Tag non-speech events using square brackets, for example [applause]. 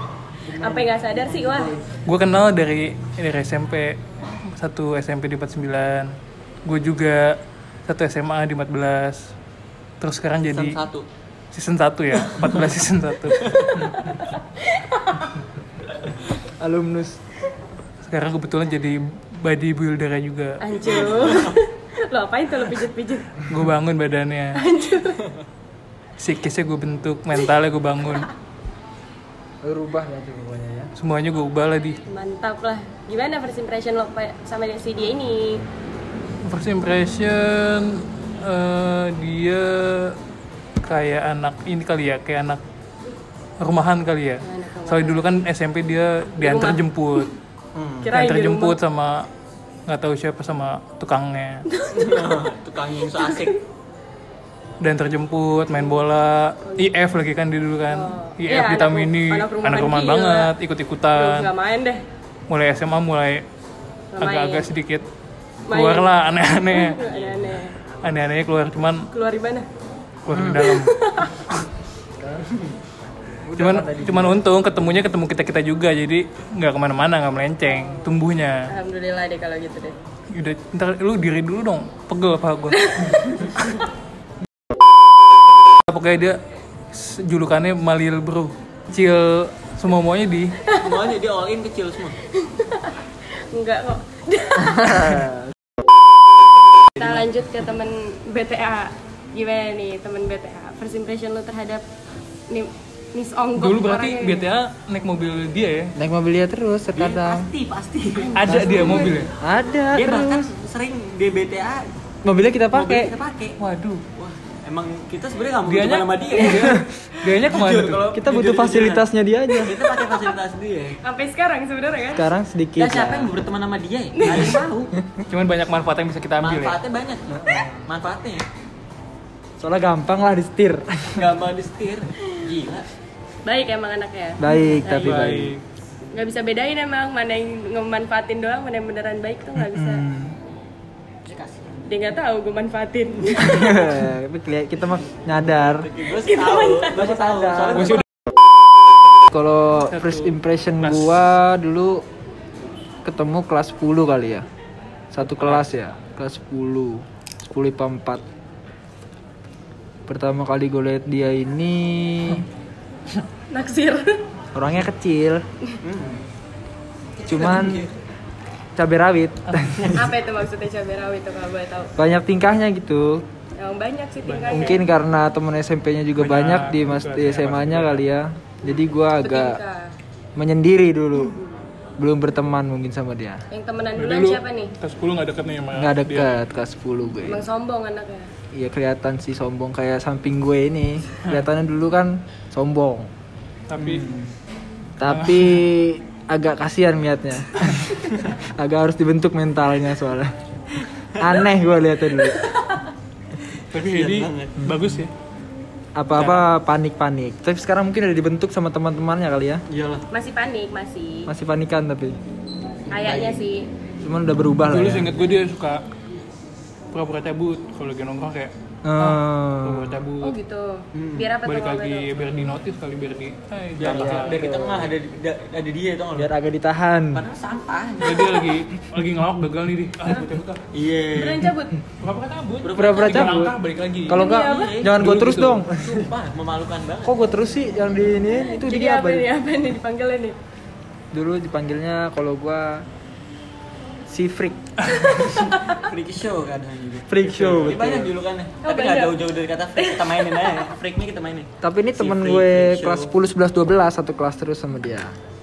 Apa yang nggak sadar sih wah? gue kenal dari dari SMP satu SMP di 49 gue juga satu SMA di 14 terus sekarang Season jadi satu season 1 [laughs] ya 14 season 1 alumnus sekarang kebetulan jadi bodybuilder juga [laughs] Hancur. lo apain tuh lo pijit-pijit? gue bangun badannya psikisnya gue bentuk mentalnya gue bangun berubah lah tuh pokoknya ya semuanya gue ubah lah di Mantap lah. Gimana first impression lo pa- sama dia- si dia ini? first impression eh, dia kayak anak ini kali ya kayak anak rumahan kali ya soalnya dulu kan SMP dia diantar jemput Hmm. Kirain diantar di rumah. jemput sama nggak tahu siapa sama tukangnya [laughs] tukang yang so asik dan terjemput main bola IF lagi kan dia dulu kan Oh. IF Iya, anak ditamini ru- anak anak rumahan rumahan, gila. banget Aduh, ikut-ikutan nggak main deh. mulai SMA mulai Nggak agak-agak main. sedikit Main. keluarlah aneh-aneh Nggak [laughs] aneh-aneh. aneh-anehnya keluar cuman Keluar di mana? keluar di dalam. cuman cuman untung ketemunya ketemu kita kita juga jadi nggak kemana-mana nggak melenceng tumbuhnya [laughs] Alhamdulillah deh kalau gitu deh. udah ntar lu diri dulu dong pegel apa [laughs] gue pokoknya dia s- julukannya malil bro cil semua maunya di semuanya dia all in kecil semua Enggak [laughs] kok. Kita lanjut ke temen BTA. Gimana nih temen BTA? First impression lo terhadap Ni- Miss Onggok dulu berarti orangnya. BTA naik mobil dia ya naik mobil dia terus terkadang pasti pasti ada dia mobilnya ada dia bahkan terus sering DBTA mobilnya kita mobilnya pakai kita pakai waduh Wah, emang kita sebenarnya nggak butuh Dianya- sama dia. Iya. [laughs] ya. gayanya kemana Jujur, tuh kalau kita jujur butuh aja, fasilitasnya dia aja Kita pakai fasilitas dia. Sampai sekarang sebenarnya kan? sekarang Ya sedikit siapa yang lah. mau berteman sama [laughs] dia ya? Nggak ada yang tahu. cuman banyak manfaat yang bisa kita ambil ya Manfaatnya banyak. Manfaatnya ya. soalnya gampang lah di setir Nggak mau di setir. Gila. Baik emang anaknya. baik tapi baik baik nggak bisa bedain emang mana yang ngemanfaatin doang mana yang beneran baik tuh nggak bisa Ya, kasihan. dia nggak tahu gue manfaatin Tapi keli- kita mah nyadar Gue sih tahu. Gue sih tahu. Soalnya gue sih udah Kalau first impression Kelas. gua dulu ketemu kelas 10 kali ya. Satu kelas ya, kelas 10. 10 IPA 4. Pertama kali gue lihat dia ini naksir orangnya kecil. Cuman cabai rawit. [laughs] apa itu maksudnya cabai rawit tuh kalau boleh tahu Banyak tingkahnya gitu. Emang banyak sih tingkahnya. Mungkin karena temen SMP-nya juga banyak, di mas di SMA-nya kali ya. Jadi gua agak Tingkah. menyendiri dulu. Belum berteman mungkin sama dia. Yang temenan Berarti duluan lu siapa nih? Kelas 10 nggak deket nih sama Nggak dia. dekat kelas 10 gue. Emang sombong anaknya. Iya kelihatan sih sombong kayak samping gue ini. Kelihatannya dulu kan sombong. Tapi Tapi agak kasihan niatnya. [laughs] agak harus dibentuk mentalnya soalnya. Aneh gue lihatnya dulu. tapi Hedi bagus ya. Apa-apa panik-panik. Tapi sekarang mungkin udah dibentuk sama teman-temannya kali ya. Iyalah. Masih panik, masih. Masih panikan tapi. Kayaknya sih. Cuman udah berubah lah Dulu ya. seinget gue dia suka pura-pura cabut kalau lagi nongkrong kayak Eh, pura-pura cabut. Hmm, Oh gitu. Biar apa tuh balik lagi ngomongnya tuh? biar di notif kali biar di eh, Biar, iya, jangan. biar kita mah ada di- da- ada dia tau nggak biar lu? agak ditahan. Padahal sampah. Jadi dia lagi lagi ngelawak gagal nih dia. Ah, buta-buta. Iya. Beneran cabut? Berapa kata cabut? Pura-pura Tiga cabut. langkah, balik lagi. Kalau enggak Iya, jangan gue Dulu terus gitu. dong. Sumpah memalukan banget. Kok gue terus sih yang di ini itu Iya, Jadi dia apa apa? ya? nih? Apa nih dipanggilnya nih? Dulu dipanggilnya kalau gue si freak, Gitu. Freak show kadang juga. freak show Ini banyak betul. julukannya. Oh, Tapi nggak banyak. jauh-jauh dari kata freak. Kita mainin aja. Freaknya kita mainin. Tapi ini Si temen freak, gue freak show. kelas 10, 11, 12 satu kelas terus sama dia.